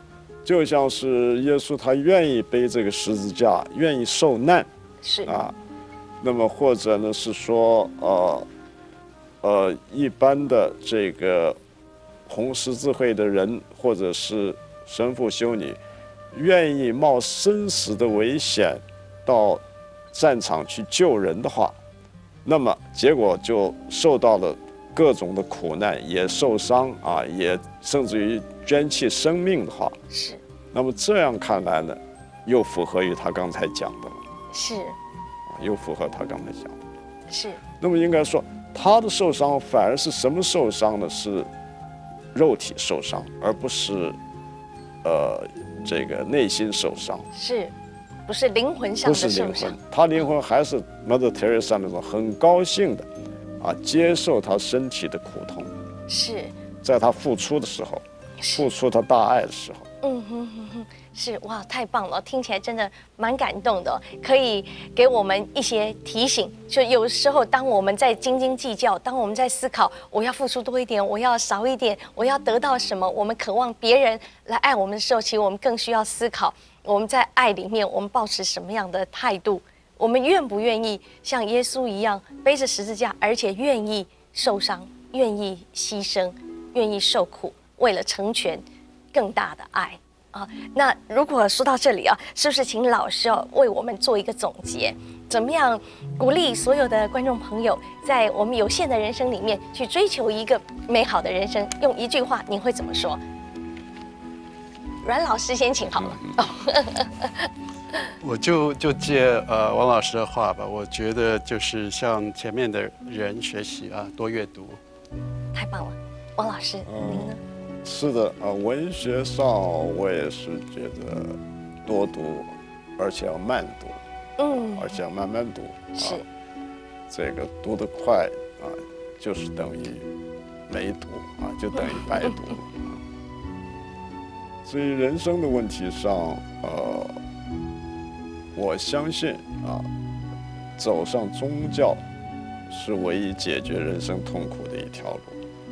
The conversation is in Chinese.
就像是耶稣他愿意背这个十字架，愿意受难。是啊，那么或者呢是说，呃呃，一般的这个红十字会的人，或者是神父修女。愿意冒生死的危险到战场去救人的话，那么结果就受到了各种的苦难，也受伤啊，也甚至于捐弃生命的话，是。那么这样看来呢，又符合于他刚才讲的了。是。啊，又符合他刚才讲的。是那么应该说，他的受伤反而是什么受伤呢？是肉体受伤，而不是呃这个内心受伤，是，不是灵魂上不是灵的受伤魂。。他灵魂还是 Mother Teresa 那种很高兴的啊，接受他身体的苦痛，是，在他付出的时候，付出他大爱的时候。嗯哼哼哼，是哇，太棒了，听起来真的蛮感动的、可以给我们一些提醒。就有时候，当我们在斤斤计较，当我们在思考我要付出多一点，我要少一点，我要得到什么，我们渴望别人来爱我们的时候，其实我们更需要思考我们在爱里面，我们保持什么样的态度。我们愿不愿意像耶稣一样背着十字架，而且愿意受伤，愿意牺牲，愿意受苦，为了成全更大的爱啊？那如果说到这里啊，是不是请老师要为我们做一个总结？怎么样鼓励所有的观众朋友，在我们有限的人生里面去追求一个美好的人生？用一句话，您会怎么说？阮老师先请好了。我就就借呃王老师的话吧，我觉得就是向前面的人学习啊，多阅读。太棒了，王老师，您呢？是的，啊，文学上我也是觉得多读，而且要慢读，嗯，而且要慢慢读。是啊，这个读得快啊，就是等于没读啊，就等于白读。所以人生的问题上，呃，我相信啊，走上宗教是唯一解决人生痛苦的一条路。